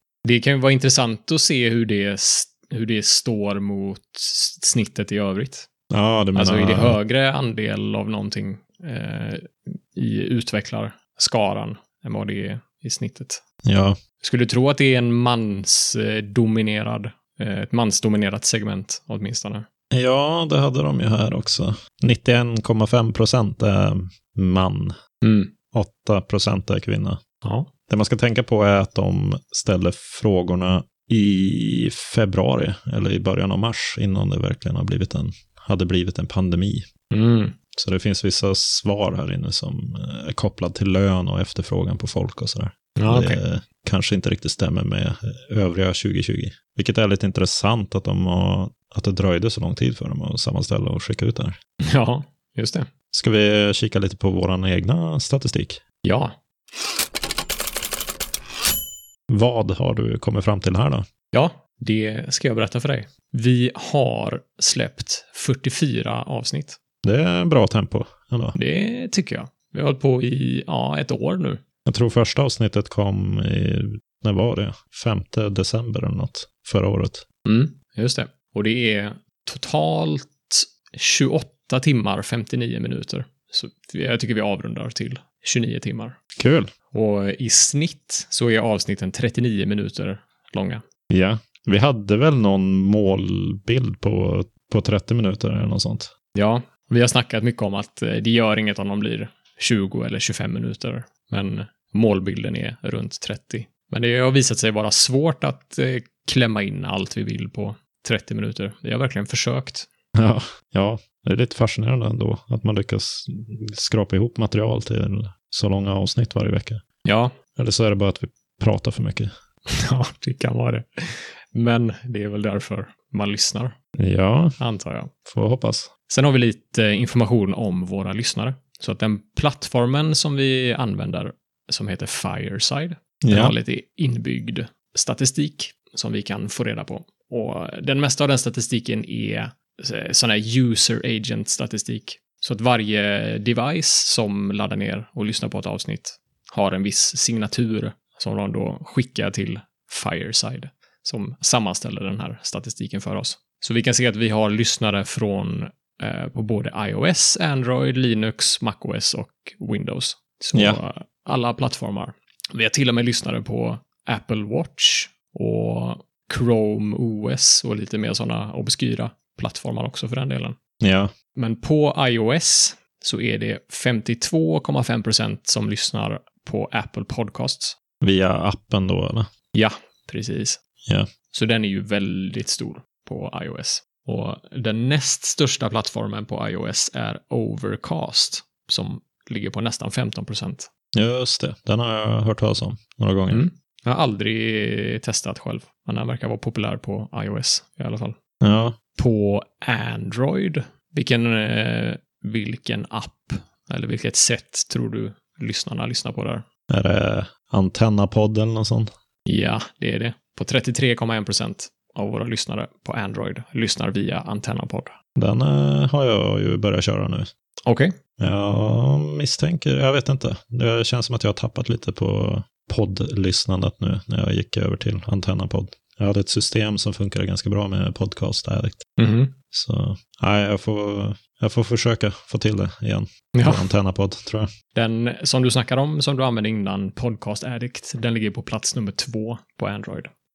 Det kan ju vara intressant att se hur det, hur det står mot s- snittet i övrigt. Ja, du menar... Alltså är det högre andel av någonting eh, i utvecklarskaran än vad det är i snittet? Ja, Skulle du tro att det är en mansdominerad, eh, ett mansdominerat segment åtminstone? ja, det hade de ju här också. 91,5% är man. Mm. 8% är kvinna. Ja. Det man ska tänka på är att de ställer frågorna i februari eller i början av mars innan det verkligen har blivit en, hade blivit en pandemi. Mm. Så det finns vissa svar här inne som eh, är kopplad till lön och efterfrågan på folk och sådär. Ja, okej. Det Eh, kanske inte riktigt stämmer med övriga 2020. Vilket är lite intressant att, de har, att det dröjde så lång tid för dem att sammanställa och skicka ut det här. Ja, just det. Ska vi kika lite på vår egna statistik? Ja. Vad har du kommit fram till här då? Ja, det ska jag berätta för dig. Vi har släppt 44 avsnitt. Det är en bra tempo ändå. Det tycker jag. Vi har hållit på i ja, ett år nu. Jag tror första avsnittet kom i, när var det? 5 december eller något, förra året. Mm, just det. Och det är totalt 28 timmar 59 minuter. Så jag tycker vi avrundar till 29 timmar. Kul. Och i snitt så är avsnitten 39 minuter långa. Ja. Vi hade väl någon målbild på, på 30 minuter eller något sånt. Ja, vi har snackat mycket om att eh, det gör inget om de blir 20 eller 25 minuter, men målbilden är runt 30. Men det har visat sig vara svårt att eh, klämma in allt vi vill på 30 minuter. Vi har verkligen försökt. Ja. ja, det är lite fascinerande ändå att man lyckas skrapa ihop material till så långa avsnitt varje vecka. Ja, Eller så är det bara att vi pratar för mycket. ja det kan vara det. Men det är väl därför man lyssnar, Ja, antar jag. får hoppas. Sen har vi lite information om våra lyssnare. Så att den plattformen som vi använder, som heter Fireside, den har Ja, lite inbyggd statistik som vi kan få reda på. Och den mesta av den statistiken är eh, sån här user agent statistik. Så att varje device som laddar ner och lyssnar på ett avsnitt har en viss signatur som de då skickar till Fireside som sammanställer den här statistiken för oss. Så vi kan se att vi har lyssnare från eh, på både iOS, Android, Linux, MacOS och Windows. Så Ja. eh, alla plattformar. Vi har till och med lyssnare på Apple Watch och Chrome OS och lite mer sådana obskyra plattformar också för den delen. ja, Men på iOS så är det 52,5% som lyssnar på Apple Podcasts. via appen då eller? Ja, precis. Ja. Så den är ju väldigt stor på iOS. Och den näst största plattformen på iOS är Overcast som ligger på nästan 15 procent. Just det, den har jag hört talas om några gånger. Mm. Jag har aldrig testat själv, men den verkar vara populär på iOS i alla fall. Ja, På Android, vilken, eh, vilken app eller vilket sätt tror du lyssnarna lyssnar på där? är det Antennapodd eller något sånt? Ja, det är det. På 33,1 procent av våra lyssnare på Android lyssnar via Antennapod. Den eh, har jag ju börjat köra nu. Okej. Jag misstänker, jag vet inte. Det känns som att jag har tappat lite på poddlyssnandet nu när jag gick över till Antennapodd. Jag hade ett system som funkade ganska bra med Podcast Addict. Så nej, jag får, jag får försöka få till det igen. Ja. På Antennapodd tror jag. Den som du snackar om, som du använde innan, Podcast Addict, den ligger på plats nummer två på Android.